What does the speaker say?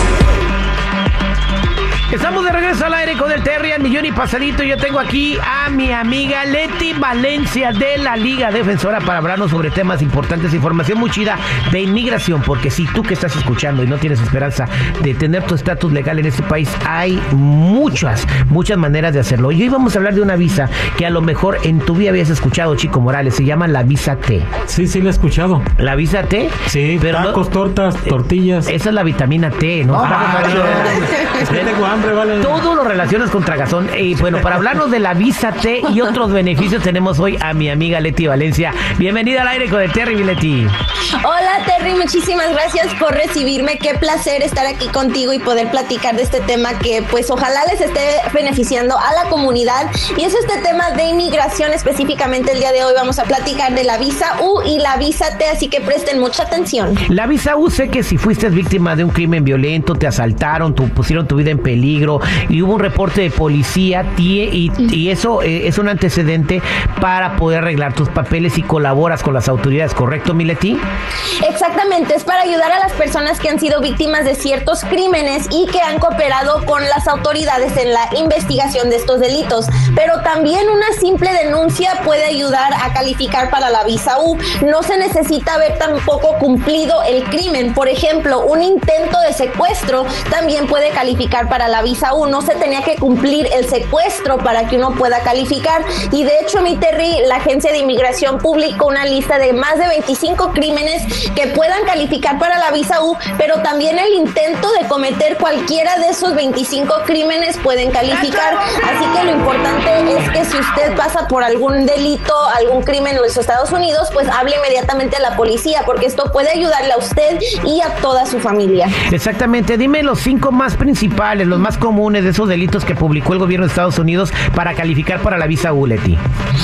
Estamos de regreso al aire con el Terry al millón y pasadito. Yo tengo aquí a mi amiga Leti Valencia de la Liga Defensora para hablarnos sobre temas importantes, información muy chida de inmigración. Porque si tú que estás escuchando y no tienes esperanza de tener tu estatus legal en este país, hay muchas, muchas maneras de hacerlo. Y hoy vamos a hablar de una visa que a lo mejor en tu vida habías escuchado, Chico Morales. Se llama la visa T. Sí, sí, la he escuchado. ¿La visa T? Sí, Pero no- tacos, tortas, tortillas. Esa es la vitamina T, ¿no? Ah, es que tengo hambre, vale. Todo lo relacionas con tragazón. Y bueno, para hablarnos de la visa T y otros beneficios, tenemos hoy a mi amiga Leti Valencia. Bienvenida al aire con el Terry, mi Leti. Hola Terry, muchísimas gracias por recibirme. Qué placer estar aquí contigo y poder platicar de este tema que pues ojalá les esté beneficiando a la comunidad. Y es este tema de inmigración específicamente el día de hoy. Vamos a platicar de la visa U y la visa T, así que presten mucha atención. La visa U, sé que si fuiste víctima de un crimen violento, te asaltaron, tu, pusieron tu vida en peligro y hubo un reporte de policía y, y eso eh, es un antecedente para poder arreglar tus papeles y colaboras con las autoridades, ¿correcto, mi Leti? Es para ayudar a las personas que han sido víctimas de ciertos crímenes y que han cooperado con las autoridades en la investigación de estos delitos. Pero también una simple denuncia puede ayudar a calificar para la visa U. No se necesita haber tampoco cumplido el crimen. Por ejemplo, un intento de secuestro también puede calificar para la visa U. No se tenía que cumplir el secuestro para que uno pueda calificar. Y de hecho, mi Terry, la agencia de inmigración publicó una lista de más de 25 crímenes que puedan calificar para la visa U, pero también el intento de cometer cualquiera de esos 25 crímenes pueden calificar. Así que que si usted pasa por algún delito, algún crimen en los Estados Unidos, pues hable inmediatamente a la policía, porque esto puede ayudarle a usted y a toda su familia. Exactamente, dime los cinco más principales, los más comunes de esos delitos que publicó el gobierno de Estados Unidos para calificar para la visa U, Leti.